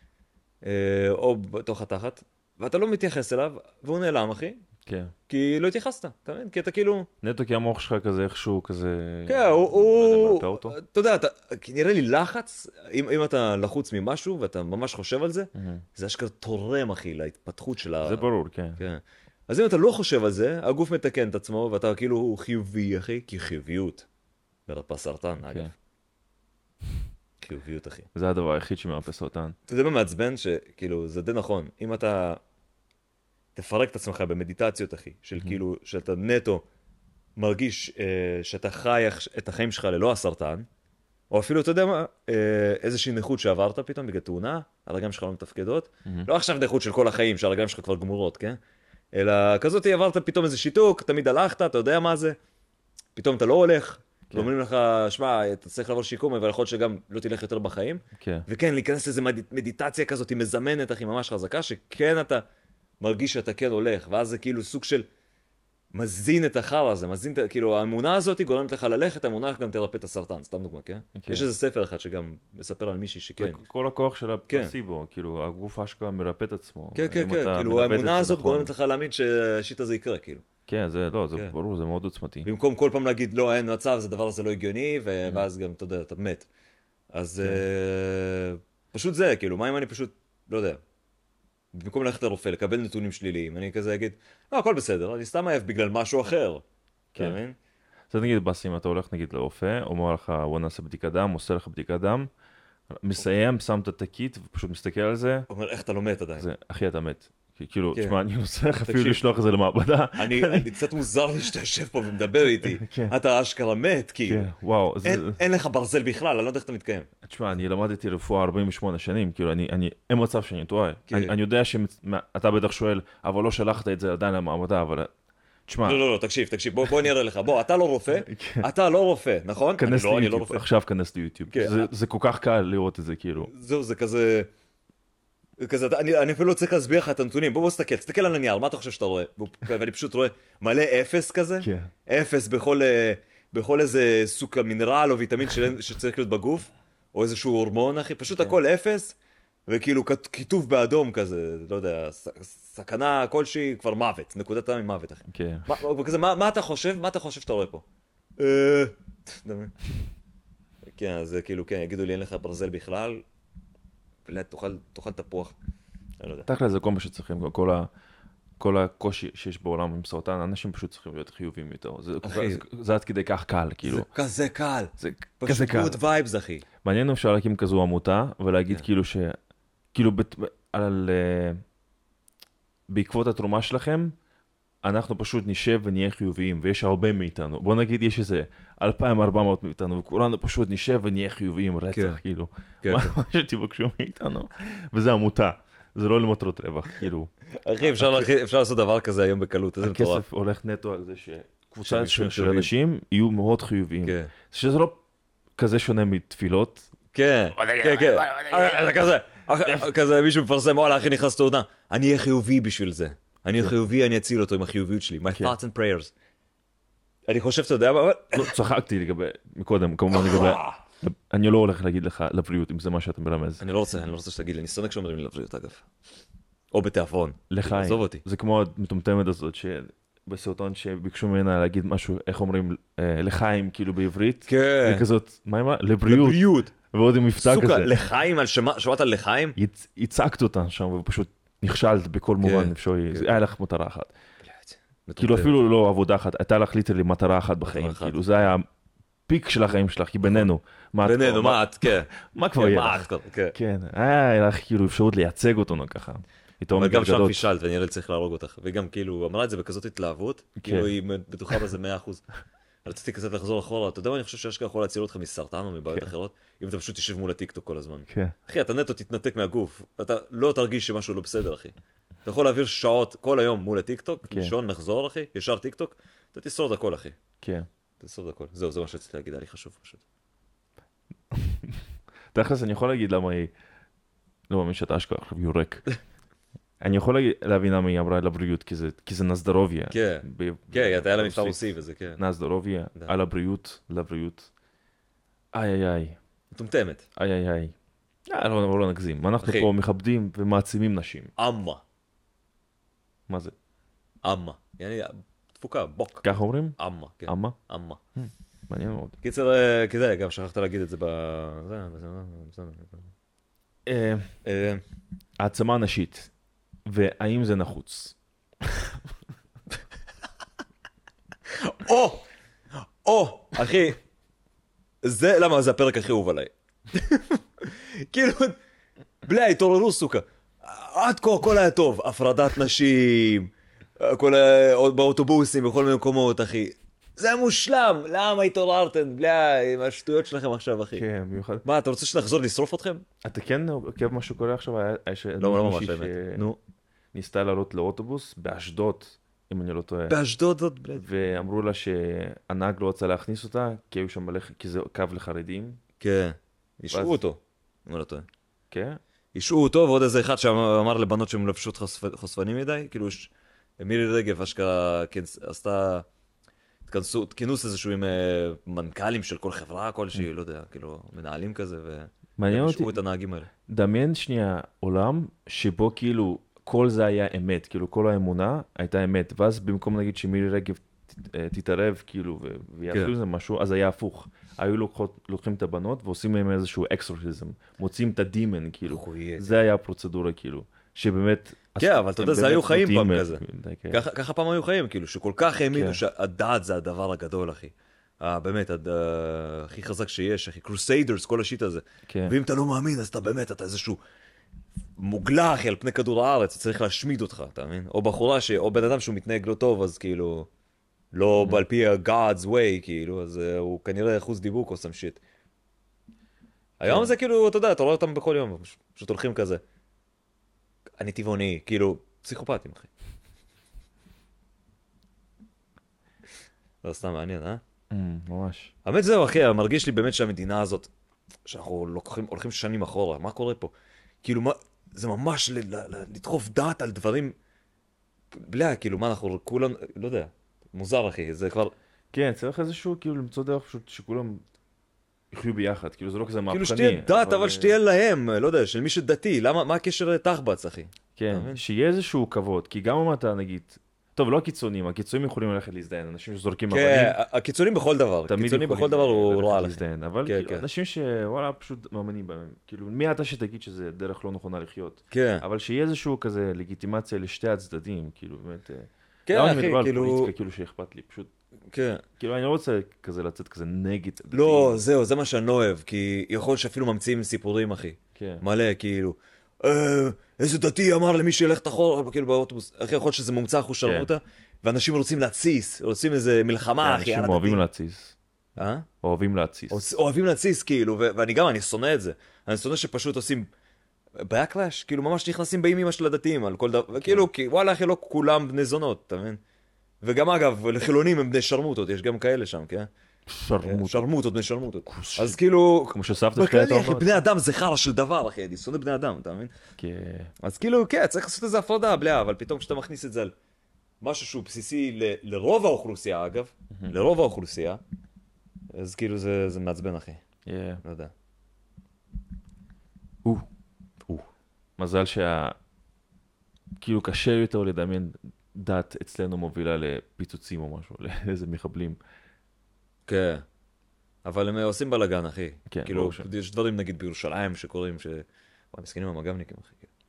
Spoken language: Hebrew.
אה, או בתוך התחת, ואתה לא מתייחס אליו, והוא נעלם, אחי, כן. כי לא התייחסת, אתה מבין? כי אתה כאילו... נטו כי המוח שלך כזה איכשהו כזה... כן, הוא... לא יודע, הוא- מרפא אותו? אתה יודע, אתה- כי נראה לי לחץ, אם אם אתה לחוץ ממשהו ואתה ממש חושב על זה, מהמם. זה אשכרה תורם, אחי, להתפתחות של ה... זה ברור, כן. כן. אז אם אתה לא חושב על זה, הגוף מתקן את עצמו, ואתה כאילו הוא חיובי, אחי, כי חיוביות. מרפא סרטן, אגב. כן. חיוביות, אחי. זה הדבר היחיד שמאפס סרטן. אתה יודע מה מעצבן? שכאילו, זה די נכון. אם אתה תפרק את עצמך במדיטציות, אחי, של כאילו, שאתה נטו מרגיש אה, שאתה חי עכש- את החיים שלך ללא הסרטן, או אפילו, אתה יודע מה, אה, איזושהי נכות שעברת פתאום בגלל תאונה, הרגליים שלך לא מתפקדות. לא עכשיו נכות של כל החיים, שהרגליים שלך כבר גמורות, כן? אלא כזאת עברת פתאום איזה שיתוק, תמיד הלכת, אתה יודע מה זה, פתאום אתה לא הולך, כן. ואומרים לך, שמע, אתה צריך לעבור שיקום, אבל יכול להיות שגם לא תלך יותר בחיים. כן. וכן, להיכנס לאיזה מד... מדיטציה כזאת היא מזמנת, אחי, ממש חזקה, שכן אתה מרגיש שאתה כן הולך, ואז זה כאילו סוג של מזין את החרא הזה, מזין את, ה- כאילו, האמונה הזאת היא גורמת לך ללכת, האמונה גם תרפא את הסרטן, סתם דוגמה, כן? כן. כן? יש איזה ספר אחד שגם מספר על מישהי שכן. זה כל הכוח של הפלסיבו, כאילו הגוף אשכרה מרפא את עצמו. כן, אם כן, כן, אתה כאילו, מרפא את האמונה זה הזאת נכון. גורמת לך להאמין שהשיט הזה יקרה, כאילו. כן, זה לא, זה כן. ברור, זה מאוד עוצמתי. במקום כל פעם להגיד, לא, אין מצב, זה דבר הזה לא הגיוני, ו- כן. ואז גם, אתה יודע, אתה מת. אז אה, פשוט זה, כאילו, מה אם אני פשוט, לא יודע, במקום ללכת לרופא, לקבל נתונים שליליים, אני כזה אגיד, לא, הכל בסדר, אני סתם עייף בגלל משהו אחר. כן. אתה מבין? זה נגיד באסי, אם אתה הולך נגיד לרופא, אומר לך, בוא נעשה בדיקת דם, עושה לך בדיקת דם, מסיים, שם את התקית, ופשוט מסתכל על זה, הוא אומר, איך אתה לא מת עדיין? זה, אחי, אתה מת. כי- כאילו, כן. תשמע, אני רוצה לך אפילו תקשיב. לשלוח את זה למעבדה. אני, אני קצת מוזר לי שאתה יושב פה ומדבר איתי. כן. אתה אשכרה מת, כאילו. כן, וואו, זה- אין, אין לך ברזל בכלל, אני לא יודע איך אתה מתקיים. תשמע, אני למדתי רפואה 48 שנים, כאילו, אני, אני, אין מצב שאני טועה. כן. אני, אני יודע שאתה בטח שואל, אבל לא שלחת את זה עדיין למעבדה, אבל... תשמע, לא, לא, לא, תקשיב, תקשיב, בוא, בוא אני אראה לך. בוא, אתה לא רופא, אתה לא רופא, נכון? אני כן. כנס לא, אני לא ליוטיוב, רופא. עכשיו כנס ליוטיוב. כן, זה- אה. זה כל כך קל לראות את זה, כאילו. זהו, זה כזה... זה כזה, אתה- אני, אני אפילו לא צריך להסביר לך את הנתונים, בוא בוא תסתכל, תסתכל על הנייר, מה אתה חושב שאתה רואה? והוא- ואני פשוט רואה מלא אפס כזה, כן. אפס בכל, אה, בכל איזה סוג מינרל או ויטמין של, שצריך להיות בגוף, או איזשהו הורמון אחי, פשוט הכל אפס, וכאילו כת- כיתוב באדום כזה, לא יודע, ס, סכנה כלשהי, כבר מוות, נקודת מים מוות אחי. כן. מה, הוא כזה, מה, מה אתה חושב? מה אתה חושב שאתה רואה פה? אה... אתה מבין? כן, אז זה כאילו, כן, יגידו לי, אין לך ברזל בכלל, ולאט תאכל, תאכל תפוח. אני לא יודע. תכל'ס זה כל מה שצריכים, כל, ה, כל הקושי שיש בעולם עם סרטן, אנשים פשוט צריכים להיות חיובים יותר. זה, כל כך- אחי. זה, זה עד כדי כך קל, כאילו. זה כזה קל. זה כזה פשוט קל. גוד וייבס, אחי. מעניין אם אפשר להקים כזו עמותה ולהגיד כן. כאילו ש... כאילו בת... על... אה, בעקבות התרומה שלכם, אנחנו פשוט נשב ונהיה חיוביים, ויש הרבה מאיתנו. בוא נגיד יש איזה 2,400 מאיתנו, וכולנו פשוט נשב ונהיה חיוביים רצח, כן. כאילו. כן, מה מה שתבקשו מאיתנו, וזה עמותה. זה לא למטרות רווח, כאילו. אחי, אפשר, להכי- אפשר לעשות דבר כזה היום בקלות, איזה מטורף. הכסף הולך נטו על זה שהם שקבוצה יהיו של של חיוביים. אנשים יהיו מאוד חיוביים. כן, שזה לא כזה שונה מתפילות. כן, כן, כן. אה, זה כזה, אה, כזה מישהו מפרסם, וואלה, אחי, נכנס תאונה. אני אהיה חיובי בשביל זה. אני אהיה חיובי, אני אציל אותו עם החיוביות שלי. My כן. thoughts and prayers. אני חושב, אתה יודע מה? אה, לא, צחקתי לגבי, מקודם, כמובן לגבי... אני לא הולך להגיד לך לבריאות, אם זה מה שאתה מרמז. אני לא רוצה, אני לא רוצה שתגיד לי, אני שונא כשאומרים לי לבריאות אגב. או בתיאבון. לחיים. עזוב אותי. זה כמו המטומטמת הזאת, שבסרטון שביקשו ממנה להגיד משהו, איך אומרים, אה, לחיים, כאילו בעברית. כן. וכזאת, מה עם ה... לבריאות. ועוד עם מבטא סוכה, כזה. לחיים, על שמה- שמעת על לחיים? הצ- הצגת אותה שם, ופשוט נכשלת בכל מובן כן, אפשרי. כן. זה היה לך מטרה אחת. מטומטם. כאילו אפילו לא עבודה אחת, הייתה לך ליטרלי מטרה אחת בחיים, אוקיי. אחת. כאילו זה היה הפיק של החיים שלך, כי בינינו, מה את כבר- בינינו, מה את, כן. מה כבר כן, יהיה מה לך? את כבר, כן. כן, היה לך כאילו אפשרות לייצג אותנו ככה. איתו אבל גם שם מגלגלות. פישלת, ונראה לי צריך להרוג אותך. והיא גם כאילו אמרה את זה בכזאת התלהבות, כן. כאילו היא בטוחה בזה 100%. רציתי קצת לחזור אחורה, אתה יודע מה אני חושב שאשכרה יכול להציל אותך מסרטן או מבעיות כן. אחרות? אם אתה פשוט תשב מול הטיקטוק כל הזמן. כן, אחי, אתה נטו תתנתק מהגוף, אתה לא תרגיש שמשהו לא בסדר, אחי. אתה יכול להעביר שעות כל היום מול הטיקטוק, כן. לישון, נחזור, אחי, ישר טיקטוק, אתה תשרוד הכל, אחי. כן. תשרוד הכל. זהו, זה מה שרציתי להגיד, היה לי חשוב פשוט. תכלס אני יכול להגיד למה היא... לא מאמין שאתה אשכרה עכשיו יורק. אני יכול להגיד- להבין למה היא אמרה לבריאות, כי זה- כי זה נזדרוביה. כן. ב- כן, אתה היה לה מבטא ברוסית. רוסי וזה, כן. נזדרוביה, Да. על הבריאות, לבריאות. איי איי איי. מטומטמת. איי איי איי. אה, לא, לא, לא נגזים, אנחנו אחי. פה מכבדים ומעצימים נשים. אמה, מה זה? אמה. יעני, תפוקה, בוק. ככה אומרים? אמה, כן. אמה? אמה. מעניין מאוד. קיצר, אה, כי זה, גם שכחת להגיד את זה ב... זה, בסדר, בסדר. אה, אה, העצמה נשית, והאם זה נחוץ? או! או! אחי, זה למה זה הפרק הכי אהוב עליי. כאילו, בלי התעוררו סוכה. עד כה הכל היה טוב, הפרדת נשים, הכל היה עוד באוטובוסים, בכל מיני מקומות, אחי. זה היה מושלם, למה התעוררתם, בלי, עם השטויות שלכם עכשיו, אחי. כן, במיוחד. מה, אתה רוצה שנחזור לשרוף אתכם? אתה כן עוקב מה שקורה עכשיו? היה- היה ש- לא, לא ממש, מישהי ש- האמת. נו, ניסתה לעלות לאוטובוס באשדוד, אם אני לא טועה. באשדוד זאת, בלד. ואמרו לה שהנהג לא רצה להכניס אותה, כי היו שם מלא, כי זה קו לחרדים, כן. השעו ואז- אותו. אם אני לא טועה. כן? השעו אותו ועוד איזה אחד שאמר לבנות שהם לבשו חושפ- חושפנים מדי, כאילו ש- מירי רגב אשכרה כנס- עשתה התכנסות, כינוס איזשהו עם אה, מנכ"לים של כל חברה כלשהי, לא יודע, כאילו מנהלים כזה, Mm. מעניין אותי, והשעו את הנהגים האלה. דמיין שנייה עולם שבו כאילו כל זה היה אמת, כאילו כל האמונה הייתה אמת, ואז במקום נגיד שמירי רגב ת- אה, תתערב כאילו ו- ויעשו כן. איזה משהו, אז היה הפוך. היו לוקחות, לוקחים את הבנות ועושים להם איזשהו אקסורסיזם, מוציאים את הדימן כאילו. זה היה הפרוצדורה כאילו, שבאמת... כן, אבל אתה יודע, הם זה היו באמת חיים נוטים פעם מהם, כזה. מדי, כן. ככה ככה פעם היו חיים, כאילו, שכל כך האמינו כן. שהדת זה הדבר הגדול, אחי. אה, באמת, הד- אה, הכי חזק שיש, אחי. קרוסיידרס, כל השיט הזה. כן. ואם אתה לא מאמין, אז אתה באמת, אתה איזשהו מוגלה, אחי, על פני כדור הארץ, צריך להשמיד אותך, אתה מבין? או בחורה, ש... או בן אדם שהוא מתנהג לא טוב, אז כאילו, לא על פי ה-God's way, כאילו, אז אה, הוא כנראה אחוז דיבוק או סם שיט. היום זה כאילו, אתה יודע, אתה רואה אותם בכל יום, פש- פשוט הולכים כזה. אני טבעוני, כאילו, פסיכופטים, אחי. לא, סתם מעניין, אה? אמ, ממש. האמת זהו אחי, מרגיש לי באמת שהמדינה הזאת, שאנחנו לוקחים, הולכים שנים אחורה, מה קורה פה? כאילו מה, זה ממש ל, ל, ל, לדחוף דעת על דברים, בלה, כאילו מה אנחנו כולנו, לא יודע, מוזר אחי, זה כבר, כן, צריך איזשהו, כאילו, למצוא דרך פשוט שכולם יחיו ביחד, כאילו, זה לא כזה מהפכני. כאילו שתהיה דת אבל אה, שתהיה להם, לא יודע, של מי שדתי, למה, מה הקשר לתחבץ אחי? אתה כן, מבין? שיהיה איזשהו כבוד, כי גם אם אתה, נגיד, טוב, לא הקיצונים, הקיצונים יכולים ללכת להזדיין, אנשים שזורקים כן, אבנים, הקיצונים בכל דבר, תמיד קיצונים יכולים בכל דבר הוא ללכת רע לכם. להזדיין, אבל כן, כאילו, כן. אנשים שוואלה, פשוט מאמינים בהם, כאילו, מי אתה שתגיד שזה דרך לא נכונה לחיות? כן, אבל שיהיה איזשהו כזה לגיטימציה לשתי הצדדים, כאילו, באמת... אה, כן למה אני אחי, מדבר על כאילו, פוליטיקה, כאילו שאכפת לי, פשוט, כן. כאילו, אני לא רוצה כזה לצאת כזה נגד... לא, דתיים. זהו, זה מה שאני לא אוהב, כי יכול להיות שאפילו ממציאים סיפורים אחי. כן. מלא, כאילו, "אה, איזה דתי אמר למי שילך את החור, כאילו באוטובוס, הכי יכול להיות שזה מומצא אחושרמוטה, ואנשים רוצים להתסיס, רוצים איזה מלחמה, אחי, על כן. אנשים הדתיים. אוהבים להתסיס. אה? אוהבים להתסיס. אוהב- אוהבים להתסיס, כאילו, ו- ואני גם, אני שונא את זה. אני שונא שפשוט עושים backlash, כאילו, ממש נכנסים באימא של הדתיים על כל כן. דבר, כאילו, כי וואלה, אחי, לא כולם בני זונות, אתה מבין? וגם אגב, לחילונים הם בני שרמוטות, יש גם כאלה שם, כן? שרמוט. שרמוטות, בני שרמוטות. אז כאילו, כמו שסבתא שלך הייתה כן. בכללי, אחי, אומרת. בני אדם זה חרא של דבר, אחי, אני שונא בני אדם, אתה מבין? כן. אז כאילו, כן, צריך לעשות איזה הפרדה, בלה, אבל פתאום כשאתה מכניס את זה על משהו שהוא בסיסי ל- לרוב האוכלוסייה, אגב, לרוב האוכלוסייה, אז כאילו זה, זה מעצבן, אחי, כן. לא יודע. או, או. מזל שה... כאילו קשה יותר לדמיין דת אצלנו מובילה לפיצוצים או משהו, לאיזה מחבלים. כן. אבל הם עושים בלאגן, אחי. כן, כאילו, ברור ש- יש דברים, נגיד, בירושלים שקורים, ש... וואי, מסכנים המג"בניקים, אחי.